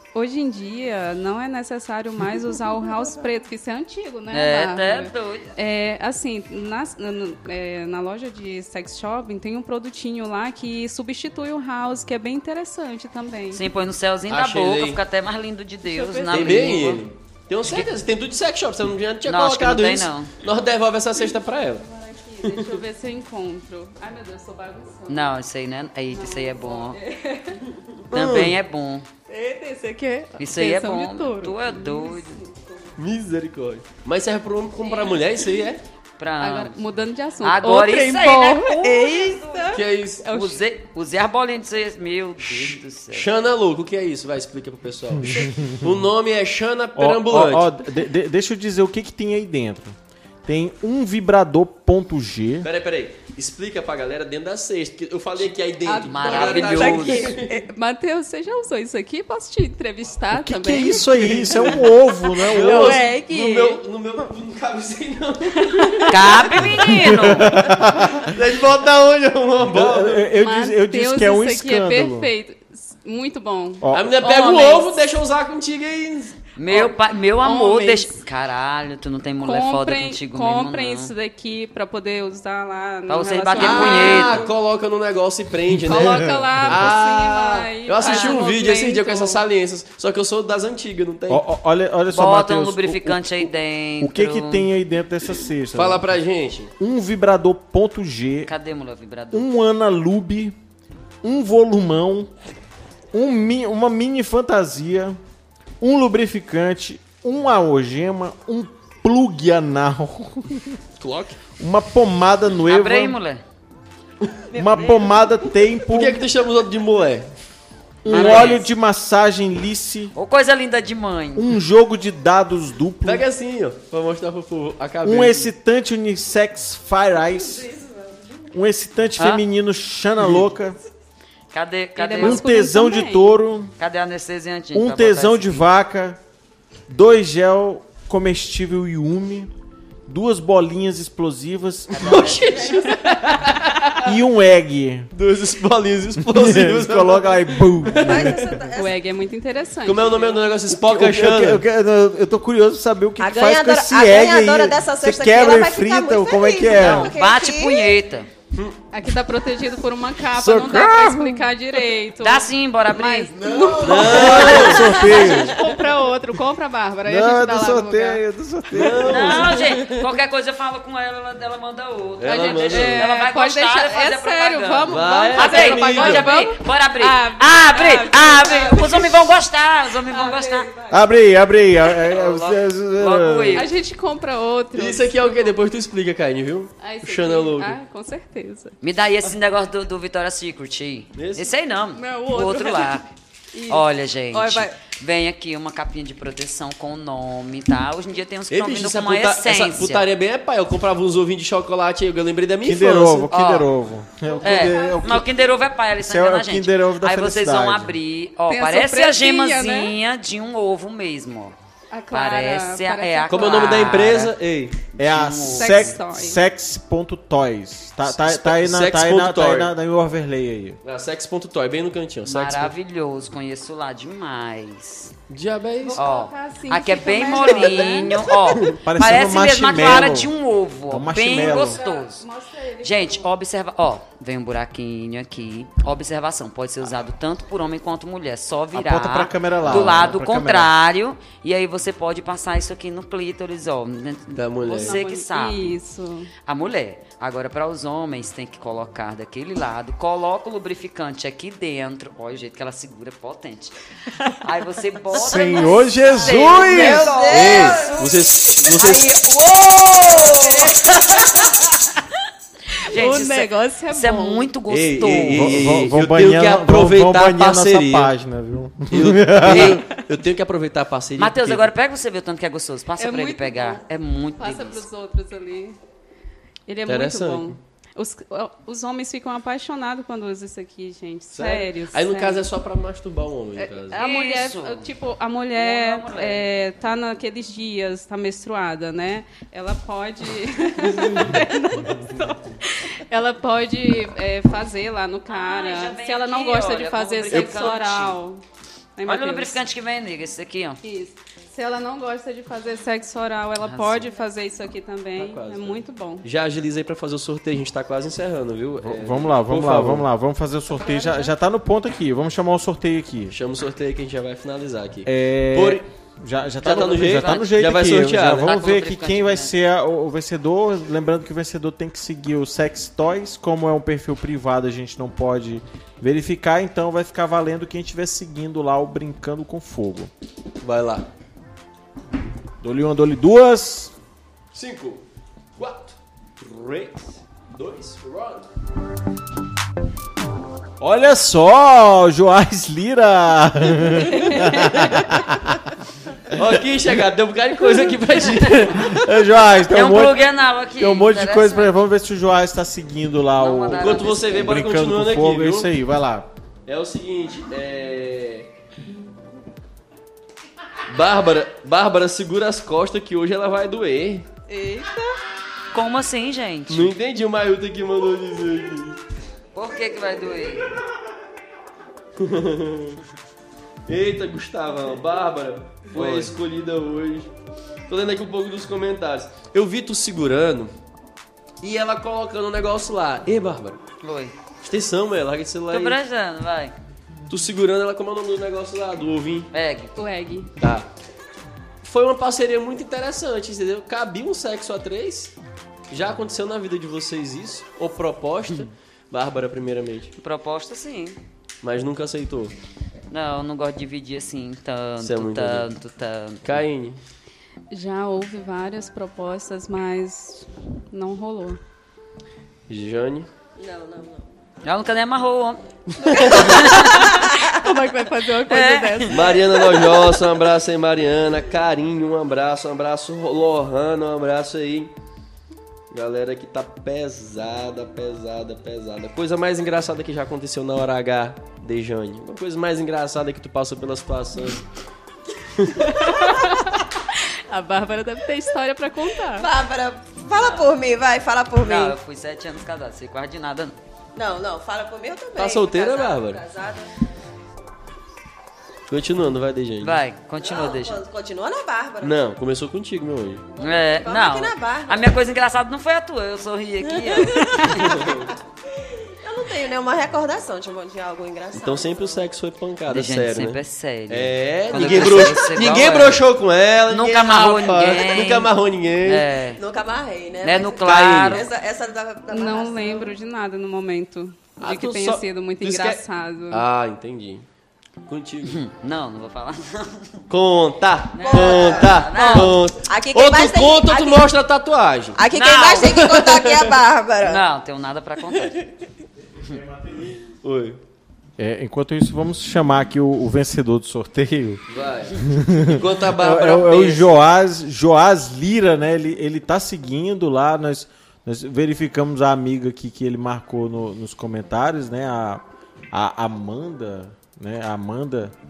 hoje em dia não é necessário mais usar o house preto, que isso é antigo, né? É, Bárbara? até doido. É, assim, nas- na, no- é, na loja de sex shopping tem um produtinho lá que substitui o house, que é bem interessante também. Sim, assim, põe no céuzinho Achei da boca, ele. fica até mais lindo de Deus na tem bem é. língua. ele. Tem um certeza, tem tudo de sex shop, você não tinha Não, acho que colocado não tem, isso. não. Nós devolve essa cesta pra ela. Agora aqui, Deixa eu ver se eu encontro. Ai, meu Deus, sou bagunçando. Não, isso aí, né? Eita, isso aí é bom. Também é bom. Eita, esse aqui é... Isso aí é São bom. Vitor. Tu é doido. Misericórdia. Mas serve pro homem como pra mulher, isso aí é? Pra Agora, mudando de assunto. Agora Outra isso aí, né? embora. Uh, Que é isso? É o Usei, usei a bolinha de vocês. Meu Deus do céu. Xana Louco, o que é isso? Vai, explica pro pessoal. o nome é Xana Ó, Perambulante. ó, ó, de- de- deixa eu dizer o que, que tem aí dentro. Tem um vibrador ponto G. Peraí, peraí. Explica pra galera dentro da cesta. porque Eu falei que aí dentro. Ah, Maravilhoso. Tá aqui. É, Matheus, você já usou isso aqui? Posso te entrevistar O que, que é também? isso aí? Isso é um ovo, né? Um Eu- ovo. é que- No meu, no meu não cabe isso aí, não. Cabe, menino! Deixa eu botar onde? Uma Eu, bola. eu- eu disse, eu Matheus, disse que é um isso escândalo. aqui é perfeito. S- Muito bom. Ó, A menina pega o Homens. ovo, deixa eu usar contigo aí. Meu, pai, meu amor, homens. deixa. Caralho, tu não tem mulher foda comprem contigo comprem mesmo. isso Não. daqui pra poder usar lá no Pra vocês baterem relacionamento. Ah, punheta. coloca no negócio e prende, né? Coloca lá por Ah, cima e eu assisti faz um vídeo esse dia com movimento. essas saliências, só que eu sou das antigas, não tem? Ó, ó, olha, olha só, Bota um Matheus, o- lubrificante aí O, dentro. o que que tem aí dentro dessa cesta? Fala pra gente. Um vibrador ponto G, Cadê mulher vibrador? um analube, um volumão, um mi- uma mini fantasia, um lubrificante, um algema, um plug anal, Clock? uma pomada noiva, Abre aí, mulher. uma pomada tempo, Por que, é que tu chama os outros de mulher? um óleo de massagem lice, Ô, coisa linda de mãe. um jogo de dados duplo, Pega assim, ó, pra mostrar pro povo a cabeça. um excitante unissex Fire Ice, um excitante Hã? feminino Xana Louca, Cadê, cadê, Ele é um Mas por tesão também. de touro, cadê a anestesiante? gente, pra um botar tesão isso de aqui? vaca, dois gel comestível Yumi, duas bolinhas explosivas É né? e um egg. Dois bolinhos explosivos. Eles colocam aí, bum. Mas essa- O essa- egg é muito interessante. Como é o nome do negócio? Eu, Spock eu, eu, Xana. eu- eu tô curioso pra saber o que, A que faz com ganhadora- esse a egg ganhadora aí. dessa Você cesta aqui, ela quebra e vai ficar frita, muito ou como é que feliz, é? não. Bate Aqui. punheta. Aqui tá protegido por uma capa, não dá pra explicar direito. Dá sim, bora abrir. Não, Ah, sorteio. Compra outro, compra a Bárbara. e a Não, gente é dá do lá no lugar. sorteio, é do sorteio. Não, gente, qualquer coisa eu falo com ela, ela, ela manda outra. Ela a gente, manda. deixa- ela vai é, pode gostar, deixar. vai fazer É sério, propaganda. vamos, Vai, vamos Abre fazer aí, propaganda. pode abrir, bora abrir. Abre, Abre, abre, abre, Os homens vão gostar, os homens vão gostar. Abre aí, abre aí. É, é, Logo- é, é, logo eu. A gente compra outro. Isso aqui é o quê? Depois tu explica, Karine, viu? Ah, esse Xana aqui? Logo. Ah, com certeza. Me dá aí esse negócio do, do Vitória Secret aí. Esse? Esse? aí não. Não, o o outro. outro, lá. Olha, gente. Olha, vai. Vem aqui uma capinha de proteção com o nome, tá? Hoje em dia tem uns que Ei, estão bicho, vindo com essa, uma é é puta- essência. essa putaria bem é pai. Eu comprava uns ovinhos de chocolate aí, eu lembrei da minha Kinder infância. Ovo, Kinder Ó. Ovo. É o É, Kinder- é o mas o Kinder Ovo é pai, eles Esse estão é o enganando a gente. Kinder Ovo da Aí vocês vão felicidade. abrir, ó, Tem a parece a surpresinha, gemazinha de um ovo mesmo, ó. A Clara, parece, a, parece é a a Como é o nome da Clara. empresa? Ei. É a Sex sex- Toy. sex.toys. Tá, tá, tá aí na, Sex tá aí na, ponto tá aí toy. na, na minha overlay aí. Ah, sex.toy, bem no cantinho. Sex. Maravilhoso, conheço lá demais. Diabo é isso? Ó, colocar assim, aqui é fica bem melhor, né? molinho, ó. Parece mesmo a marshmallow. clara de um ovo, É um ó, bem marshmallow. Tá, gostoso. Gente, observa, ó, vem um buraquinho aqui. Observação, pode ser usado tanto por homem quanto mulher. Só virar Aponta pra câmera lá, do ó, lado pra câmera. contrário e aí você pode passar isso aqui no clítoris, ó. né? Da mulher. Você que sabe. Isso. A mulher. Agora, para os homens, tem que colocar daquele lado. Coloca o lubrificante aqui dentro. Olha o jeito que ela segura, é potente. Aí você bota. no Senhor é Jesus! Meu Ei, Vocês, vocês, Gente, o isso é- negócio é Isso é bom. muito Ei, gostoso. ei, ei, ei. vão- eu vão tenho banhar- que vão- vão aproveitar a banhar nossa parceria. página, viu? eu, eu tenho que aproveitar a parceria. Matheus, porque- agora pega você ver o tanto que é gostoso. Passa É pra ele muito pegar. bom. É muito Passa delícia. pros outros ali. Ele é muito Interessante. bom. Os, os homens ficam apaixonados quando usam isso aqui, gente. Sério. Sério? Aí, no sério. é. caso, é só pra masturbar o homem, no caso. A mulher, Isso. tipo, a mulher, Uma mulher. é, tá naqueles dias, tá menstruada, né? Ela pode. ela pode é, fazer lá no Ai, já cara. Ah, vem Se ela não aqui, gosta olha, de com fazer lubrificante. sexo oral. Né, Olha o Matheus? lubrificante que vem, nega, esse aqui, ó. Isso. Se ela não gosta de fazer sexo oral, ela Arrasou. pode fazer isso aqui também. Tá quase, é né? muito bom. Já agilizei pra fazer o sorteio, a gente tá quase encerrando, viu? V- É, Vamos lá, por vamos lá, favor. vamos lá. Vamos fazer o sorteio. Já, já tá no ponto aqui. Vamos chamar o sorteio aqui. Chama o sorteio que a gente já vai finalizar aqui. É, Por- Já, já, tá tá no, no já jeito, tá né? no jeito Já vai aqui. sortear, já né? vamos Tá com ver o aqui lubrificante quem vai também. ser a- o o vencedor. Lembrando que o vencedor tem que seguir o Sex Toys. Como é um perfil privado, a gente não pode verificar. Então vai ficar valendo quem estiver seguindo lá o Brincando com Fogo. Vai lá. Dou-lhe uma, dou-lhe duas. 5, 4, 3, 2, run. Olha só, Joás Lira. Ok, chegado, deu um bocado de coisa aqui pra gente. Ô, Joás, tem É um um monte, plug anal aqui. tem um monte de coisa pra interessante. Vamos ver se o Joás tá seguindo lá Não, o... mandaram. Enquanto você vê, bora Brincando continuando com aqui, fogo, é viu? isso aí, vai lá. É o seguinte, é. Bárbara, Bárbara, segura as costas que hoje ela vai doer. Como assim, gente? Não entendi o Mailton que mandou dizer aqui. Por que que vai doer? Eita, Gustavão, Bárbara foi a escolhida hoje. Tô lendo aqui um pouco dos comentários. Eu vi tu segurando e ela colocando um negócio lá. Ei, Bárbara, Foi. extensão, mulher, larga esse celular Tô aí. branjando, vai. Tu segurando ela, como é o nome do negócio lá, do ovinho. Pegue. O egg. Tá. Foi uma parceria muito interessante, entendeu? Cabia um sexo a três. Já aconteceu na vida de vocês isso? Ou proposta? Bárbara, primeiramente. Proposta, sim. Mas nunca aceitou. Não, eu não gosto de dividir assim, tanto, Isso é muito tanto, tanto. Caine. Já houve várias propostas, mas não rolou. Jane. Não, não, não. Ela nunca nem amarrou o homem. Como é que vai fazer uma coisa dessa? Mariana Nojosa, um abraço aí, Mariana. Carinho, um abraço. Um abraço, Lohana, um abraço aí. Galera que tá pesada, pesada, pesada. Coisa mais engraçada que já aconteceu na hora H, Dejane. Uma coisa mais engraçada que tu passou pela situação. A Bárbara deve ter história pra contar. Bárbara, fala por mim, vai, fala por Não, eu mim. fui sete anos casada, sei quase de nada. não. Não, não, fala por mim eu também. Tá solteira, Casada, Bárbara? Casada. Continuando, vai, Dejane. Vai, continua, Não, deixa. Continua na Bárbara. Não, começou contigo, meu anjo. É, Vamos não. aqui na barra. A minha coisa engraçada não foi a tua, eu sorri aqui, Eu não tenho nenhuma recordação de, de algo engraçado. Então sempre o sexo foi pancada, ó. gente, sério, sempre né? é sério. É, Quando eu ninguém, crescer, broxou, eu vou ser igual ninguém ela. broxou com ela. Nunca ninguém- amarrou Rafa, ninguém. Nunca amarrou ninguém. É. Nunca amarrei, né? Né, Mas- no claro. Essa, essa da, da Não amarração. lembro de nada no momento. De Ah, que tu tenha só- sido muito tu esque- engraçado. Ah, entendi. Contigo. Hum, Não, não vou falar. não. Conta, conta, não. conta. Aqui quem ou mais tu tem- conta ou tu aqui- mostra a tatuagem. Aqui quem Não. mais tem que contar aqui é a Bárbara. Não, tenho nada pra contar. Oi. É, enquanto isso, vamos chamar aqui o, o vencedor do sorteio. Vai. Enquanto a É, Bárbara é o- é o pensa. Joás, Joás Lira, né? Ele, ele tá seguindo lá. Nós, nós verificamos a amiga aqui que ele marcou no- nos comentários, né? A, a Amanda, né? A Amanda.